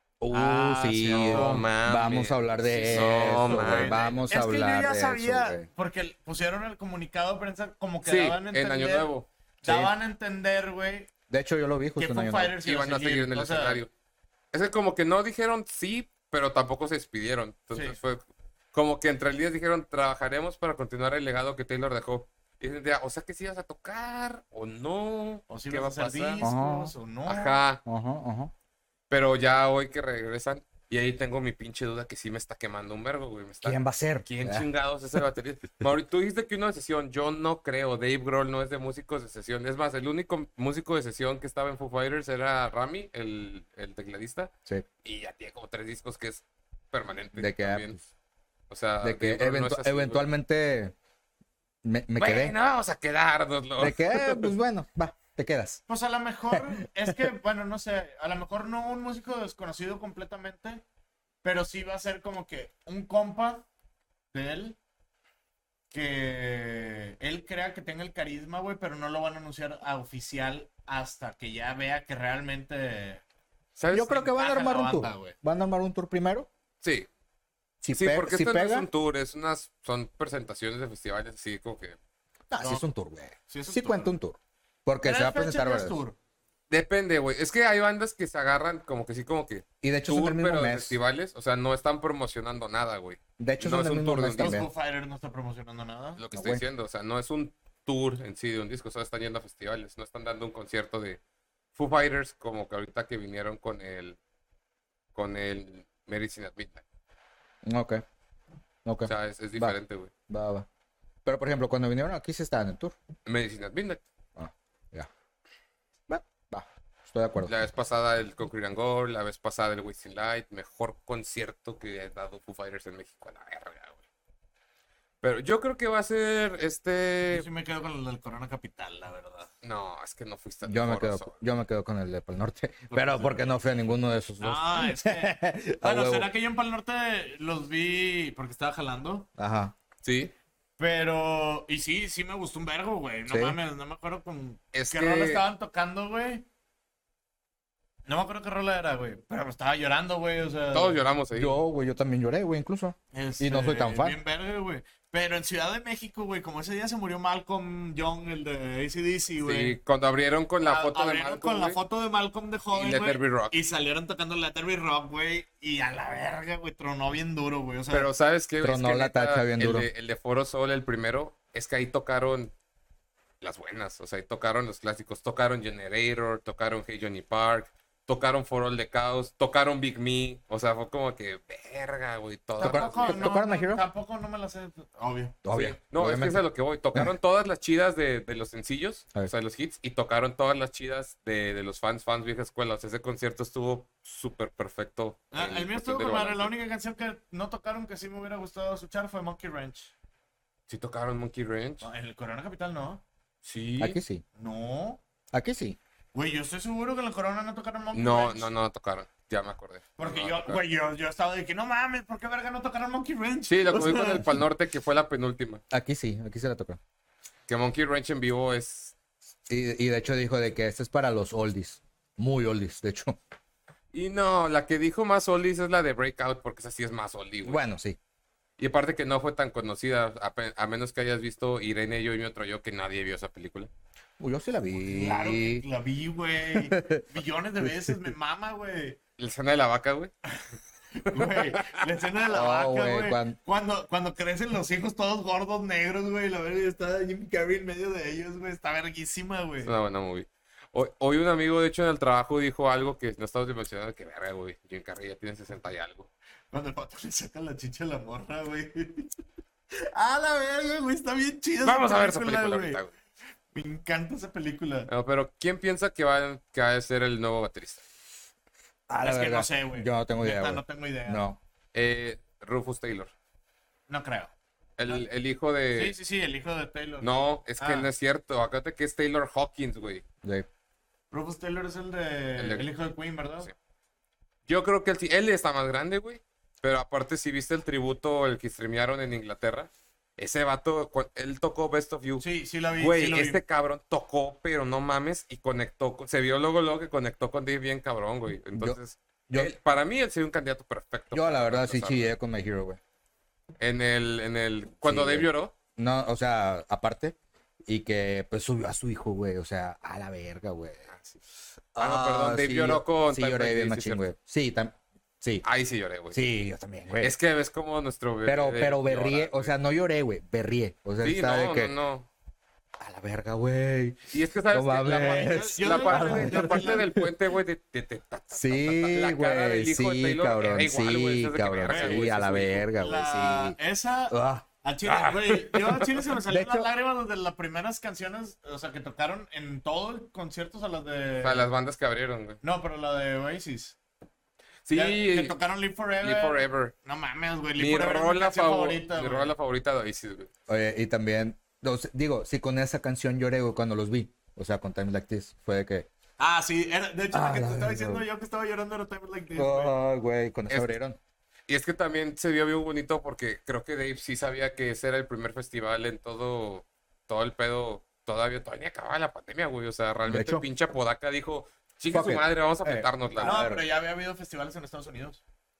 Uh, Ah, sí, sí. no mames. Vamos a hablar de Sí, no eso, güey. mames. Vamos a es que yo hablar ya de sabía, eso, güey. porque pusieron el comunicado de prensa como que Sí, daban a en entender. Año Nuevo. Sí. Daban a entender, güey, De hecho, yo lo vi que justo en Foo Año Nuevo. Fighters Y iba van a seguir en el o sea, escenario. Es que como que no dijeron sí, pero tampoco se despidieron. Entonces Sí. fue como que entre el día dijeron, trabajaremos para continuar el legado que Taylor dejó. Y dicen, ya, o sea que si vas a tocar o no, O si qué va a vas a hacer pasar. discos o no. Ajá, Ajá, ajá. pero ya hoy que regresan, Y ahí tengo mi pinche duda que sí me está quemando un vergo, güey. Me está... ¿Quién va a ser? ¿Quién ¿Verdad? chingados es el baterista? Mauri, tú dijiste que uno de sesión. Yo no creo. Dave Grohl no es de músicos de sesión. Es más, el único músico de sesión que estaba en Foo Fighters era Rami, el, el tecladista. Sí. Y ya tiene como tres discos que es permanente. De que, también. O sea, De que Dave Grohl no eventu- es así, güey. eventualmente me, me quedé. Bueno, vamos a quedárnoslo. De que, eh, pues bueno, va, te quedas. Pues a lo mejor, es que, bueno, no sé, a lo mejor no un músico desconocido completamente, pero sí va a ser como que un compa de él que él crea que tenga el carisma, güey, pero no lo van a anunciar a oficial hasta que ya vea que realmente... ¿Sabes? Yo creo que van a encaja armar la un tour. banda, güey. Van a armar un tour primero. Sí, Si, sí, pe- porque si esto no pega. es un tour, es unas, son presentaciones de festivales así como que. Ah, sí No. es un tour, güey. Sí, es un Sí tour. cuenta un tour. Porque Tres se va a fechas presentar ya es varias. tour. Depende, güey. Es que hay bandas que se agarran como que sí, como que Y de hecho tour, son del mismo pero de mes. festivales. O sea, no están promocionando nada, güey. De hecho no son es del un mismo tour de mes un disco. Los también. Foo Fighters no está promocionando nada. Es lo que No, estoy Ah, güey. diciendo. O sea, no es un tour en sí de un disco. Solo están yendo a festivales. No están dando un concierto de Foo Fighters como que ahorita que vinieron con el. Con el Medicine at Midnight. Ok. Ok. O sea, es, es diferente, güey. Va, va. Pero por ejemplo, cuando vinieron aquí sí estaban en el tour. Medicine at Midnight. Ah, ya. Va, va. Estoy de acuerdo. La vez pasada el Concrete and Gold, la vez pasada el Wasting Light, mejor concierto que ha dado Foo Fighters en México a la verga, güey. Pero yo creo que va a ser Yo este. sí me quedo con el del Corona Capital, la verdad. No, es que no fuiste al Yo me, Foro quedo, Sol. yo me quedo con el de Pal Norte. Pues Pero porque no fui a ninguno de esos dos. No, Ah, es que... A Bueno, huevo. será que yo en Pal Norte los vi porque estaba jalando. Ajá. Sí, Pero, y sí, sí me gustó un vergo, güey. No Sí. mames, no me acuerdo con Es qué que- rola estaban tocando, güey. No me acuerdo qué rola era, güey. Pero estaba llorando, güey. O sea, todos lloramos ahí. Yo, güey, yo también lloré, güey, incluso. este, y no soy tan fan. Bien verga, güey. Pero en Ciudad de México, güey, como ese día se murió Malcolm Young, el de ACDC, güey. Ah, Sí, cuando abrieron con la foto de Abrieron Malcolm. con la güey. foto de Malcolm de joven, Y Let güey, There Be Rock. Y salieron tocando Letterby Rock, güey. Y a la verga, güey, tronó bien duro, güey. O sea, Pero sabes qué? Tronó Es que la neta, tacha bien el duro. De, el de Foro Sol, el primero, es que ahí tocaron las buenas, o sea, ahí tocaron los clásicos, tocaron Generator, tocaron Hey Johnny Park, tocaron For All the Chaos, tocaron Big Me, o sea, fue como que verga, güey, todas. Tocaron- las tampoco, buenas. no, ¿Tocaron a Hero? tampoco no me la sé, obvio. Obvio. Sí. No, es que es obviamente. a lo que voy. Tocaron todas las chidas de, de los sencillos, A ver. o sea, de los hits, y tocaron todas las chidas de, de los fans, fans vieja escuela. O sea, ese concierto estuvo súper perfecto. Ah, en el mío cuestión estuvo de con madre. balance. La única canción que no tocaron que sí me hubiera gustado escuchar fue Monkey Ranch. Sí tocaron Monkey Ranch. No, en el Corona Capital no. Sí. Aquí sí. No. Aquí sí. Güey, yo estoy seguro que en el Corona no tocaron Monkey No, Ranch. no, no la tocaron. Ya me acordé. Porque No la yo, tocaron. güey, yo, yo estaba de que no mames, ¿por qué verga no tocaron Monkey Ranch? Sí, lo O que vi sea, con el Pal Norte, que fue la penúltima. Aquí sí. Aquí se la tocó. Que Monkey Ranch en vivo es. Y, y de hecho dijo de que este es para los oldies. Muy oldies, de hecho. Y no, la que dijo más Olis es la de Breakout, porque esa sí es más Oli, güey. Bueno, sí. Y aparte que no fue tan conocida, a, pe- a menos que hayas visto Irene, yo y mi otro yo, que nadie vio esa película. Uy, yo sí la vi. Claro que la vi, güey. Millones de veces, me mama, güey. La escena de la vaca, güey. Güey, la escena de la No, vaca, güey, güey. cuan- Cuando, cuando crecen los hijos todos gordos, negros, güey. La verga y está Jim Carrey en medio de ellos, güey. Está verguísima, güey. Es una buena movie. Hoy, hoy un amigo, de hecho, en el trabajo dijo algo que no estaba dimensionando. Que verga, güey. Jim Carrey ya tiene 60 y algo. Cuando el pato le saca la chicha a la morra, güey. Ah, la verga, güey. Está bien chida. Vamos a ver esa película ahorita, güey. Me encanta esa película. No, pero ¿quién piensa que va, que va a ser el nuevo baterista? A la es que verga. no sé, güey. Yo no tengo idea, Neta, güey. No tengo idea. No, No. Eh, Rufus Taylor. creo. El, el hijo de. Ah. Sí, sí, sí, el hijo de Taylor. No, es que Ah. no es cierto. Acuérdate que es Taylor Hawkins, güey. Sí. Rufus Taylor es el de. El El, de- hijo de Queen, ¿verdad? Sí. Yo creo que él, sí- él está más grande, güey. Pero aparte, si viste el tributo, el que streamearon en Inglaterra, ese vato, cu- él tocó Best of You. Sí, sí, la vi. Güey, sí lo vi. este cabrón tocó, pero no mames, y conectó. con- Se vio luego, luego que conectó con Dave bien cabrón, güey. Entonces, yo- él- para mí, él sería un candidato perfecto. Yo la para verdad sí reemplazarlo. chillé con My Hero, güey. En el, en el, cuando Sí, eh. Dave güey. lloró, No, o sea, aparte. Y que pues subió a su hijo, güey. O sea, a la verga, güey. Ah, no, perdón, Dave lloró con Sí, Time lloré Bandit, bien sí, machín, cierto. Ah, güey. Sí, tam- sí. ahí sí lloré, güey. Sí, yo también, güey. Es que ves como nuestro bebé Pero, de- pero llora, berrié, o güey. sea, no lloré, güey, berrié. O sea, Sí, está no, de que, no, no. a la verga, güey. Y es que, ¿sabes? No qué? la, mames. la Yo- parte, yo- de- la parte del puente, güey, de, de- de- ta- Sí, La cara del güey, hijo de sí, Taylor cabrón, era igual, güey, sí, desde que cabrón, verga, sí, güey, a ese la es un hijo. verga, güey, La- sí. Esa, Ah, al chile, güey. Yo al chile se me salieron hecho- las lágrimas desde las primeras canciones, o sea, que tocaron en todo el concierto, o sea, las de... o sea, las bandas que abrieron, güey. No, pero la de Oasis. Sí, Ya, que tocaron Live Forever. Live Forever. No mames, güey. Live Mi Forever es mi rola canción favor- favorita, mi güey. rola favorita de Oasis, güey. oye, y también, no sé, digo, sí, con esa canción lloré, güey, cuando los vi, o sea, con Time Like This, fue de que, Ah, sí. era- de hecho, Ah, lo la que te estaba verga, diciendo güey. yo que estaba llorando era Time Like This, güey. oh, güey, con eso Es- abrieron. Y es que también se vio bien bonito porque creo que Dave sí sabía que ese era el primer festival en todo, todo el pedo. Todavía, todavía ni acababa la pandemia, güey. O sea, realmente hecho. pincha Podaca dijo, chica Fuck su it. madre, vamos a Eh, aventarnos la. a No, ver. pero ya había habido festivales en Estados Unidos.